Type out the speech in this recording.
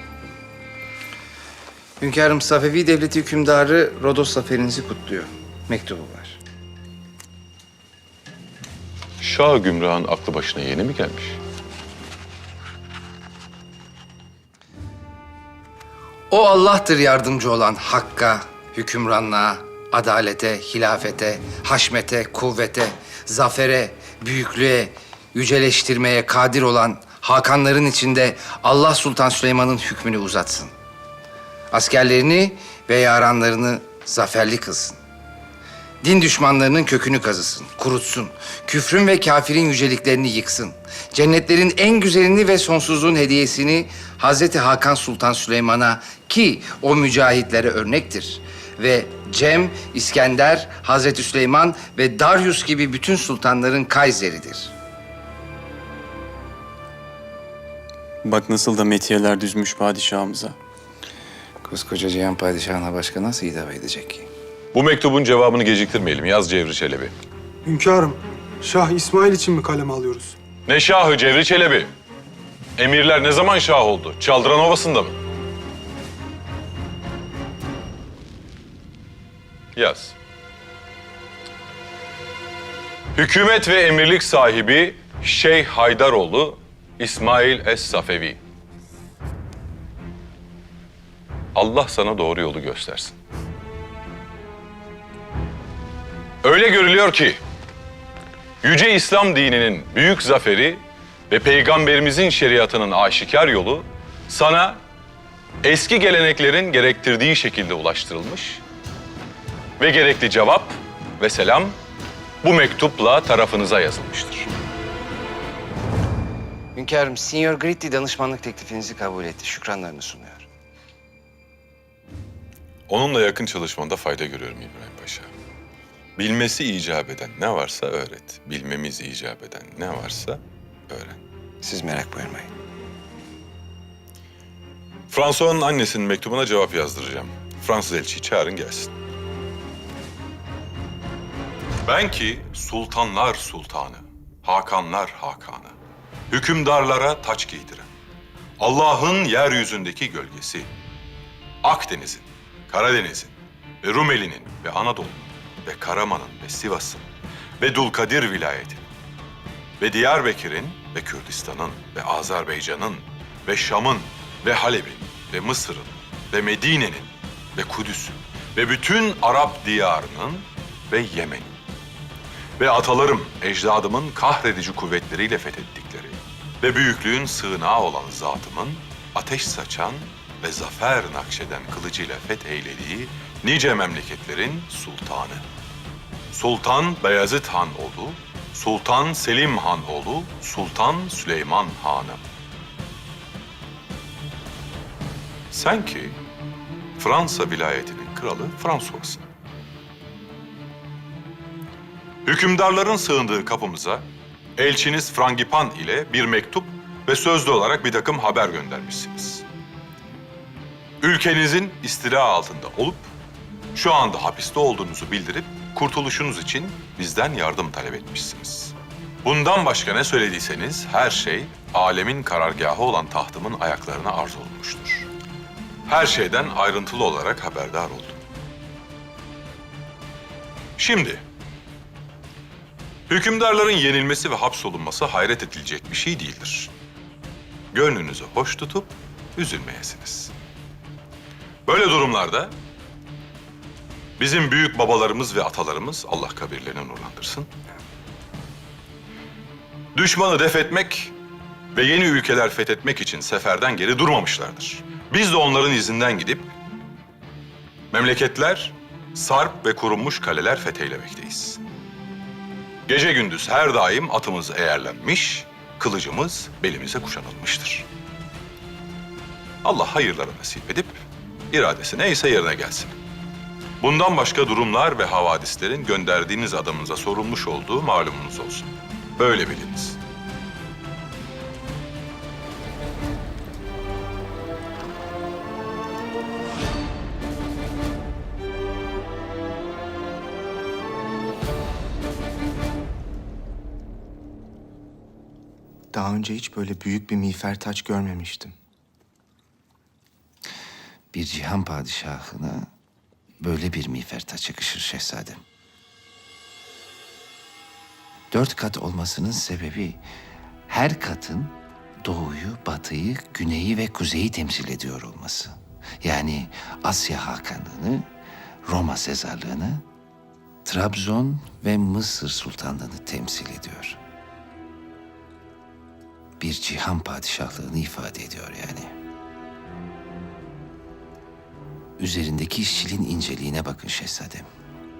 Hünkârım Safevi Devleti hükümdarı Rodos zaferinizi kutluyor. Mektubu var. Şah Gümrah'ın aklı başına yeni mi gelmiş? O Allah'tır yardımcı olan hakka, hükümranlığa, adalete, hilafete, haşmete, kuvvete, zafere, büyüklüğe, yüceleştirmeye kadir olan Hakanların içinde Allah Sultan Süleyman'ın hükmünü uzatsın. Askerlerini ve yaranlarını zaferli kılsın. Din düşmanlarının kökünü kazısın, kurutsun. Küfrün ve kafirin yüceliklerini yıksın. Cennetlerin en güzelini ve sonsuzluğun hediyesini Hazreti Hakan Sultan Süleyman'a ki o mücahitlere örnektir. Ve Cem, İskender, Hazreti Süleyman ve Darius gibi bütün sultanların Kayseri'dir. Bak nasıl da metiyeler düzmüş padişahımıza. Koskoca Cihan Padişah'ına başka nasıl hitap edecek ki? Bu mektubun cevabını geciktirmeyelim. Yaz Cevri Çelebi. Hünkârım, Şah İsmail için mi kaleme alıyoruz? Ne şahı Cevri Çelebi? Emirler ne zaman şah oldu? Çaldıran Ovası'nda mı? Yaz. Hükümet ve emirlik sahibi Şeyh Haydaroğlu İsmail Es-Safevi. Allah sana doğru yolu göstersin. Öyle görülüyor ki Yüce İslam dininin büyük zaferi ve peygamberimizin şeriatının aşikar yolu sana eski geleneklerin gerektirdiği şekilde ulaştırılmış ve gerekli cevap ve selam bu mektupla tarafınıza yazılmıştır. Hünkârım, Signor Gritti danışmanlık teklifinizi kabul etti. Şükranlarını sunuyor. Onunla yakın çalışmanda fayda görüyorum İbrahim Paşa. Bilmesi icap eden ne varsa öğret. Bilmemiz icap eden ne varsa öğren. Siz merak buyurmayın. François'un annesinin mektubuna cevap yazdıracağım. Fransız elçiyi çağırın gelsin. Ben ki sultanlar sultanı, hakanlar hakanı, hükümdarlara taç giydiren, Allah'ın yeryüzündeki gölgesi, Akdeniz'in, Karadeniz'in ve Rumeli'nin ve Anadolu'nun ve Karaman'ın ve Sivas'ın ve Dulkadir vilayetinin ve Diyarbakır'ın ve Kürdistan'ın ve Azerbaycan'ın ve Şam'ın ve Halep'in ve Mısır'ın ve Medine'nin ve Kudüs'ün ve bütün Arap diyarının ve Yemen'in ve atalarım, ecdadımın kahredici kuvvetleriyle fethettikleri ve büyüklüğün sığınağı olan zatımın ateş saçan ve zafer nakşeden kılıcıyla fetheylediği nice memleketlerin sultanı. Sultan Beyazıt Han oğlu, Sultan Selim Han oğlu, Sultan Süleyman Hanım. Sen ki Fransa vilayetinin kralı François'sın. Hükümdarların sığındığı kapımıza elçiniz Frangipan ile bir mektup ve sözlü olarak bir takım haber göndermişsiniz. Ülkenizin istila altında olup şu anda hapiste olduğunuzu bildirip kurtuluşunuz için bizden yardım talep etmişsiniz. Bundan başka ne söylediyseniz her şey alemin karargahı olan tahtımın ayaklarına arz olmuştur. Her şeyden ayrıntılı olarak haberdar oldum. Şimdi Hükümdarların yenilmesi ve hapsolunması hayret edilecek bir şey değildir. Gönlünüzü hoş tutup üzülmeyesiniz. Böyle durumlarda bizim büyük babalarımız ve atalarımız Allah kabirlerini nurlandırsın. Düşmanı def etmek ve yeni ülkeler fethetmek için seferden geri durmamışlardır. Biz de onların izinden gidip memleketler, sarp ve kurulmuş kaleler fetheylemekteyiz. Gece gündüz her daim atımız eğerlenmiş, kılıcımız belimize kuşanılmıştır. Allah hayırlara nasip edip iradesi neyse yerine gelsin. Bundan başka durumlar ve havadislerin gönderdiğiniz adamınıza sorulmuş olduğu malumunuz olsun. Böyle biliniz. Daha önce hiç böyle büyük bir miğfer taç görmemiştim. Bir cihan padişahına böyle bir miğfer yakışır şehzadem. Dört kat olmasının sebebi her katın doğuyu, batıyı, güneyi ve kuzeyi temsil ediyor olması. Yani Asya Hakanlığını, Roma Sezarlığını, Trabzon ve Mısır Sultanlığını temsil ediyor. Bir cihan padişahlığını ifade ediyor yani. Üzerindeki işçiliğin inceliğine bakın şehzadem.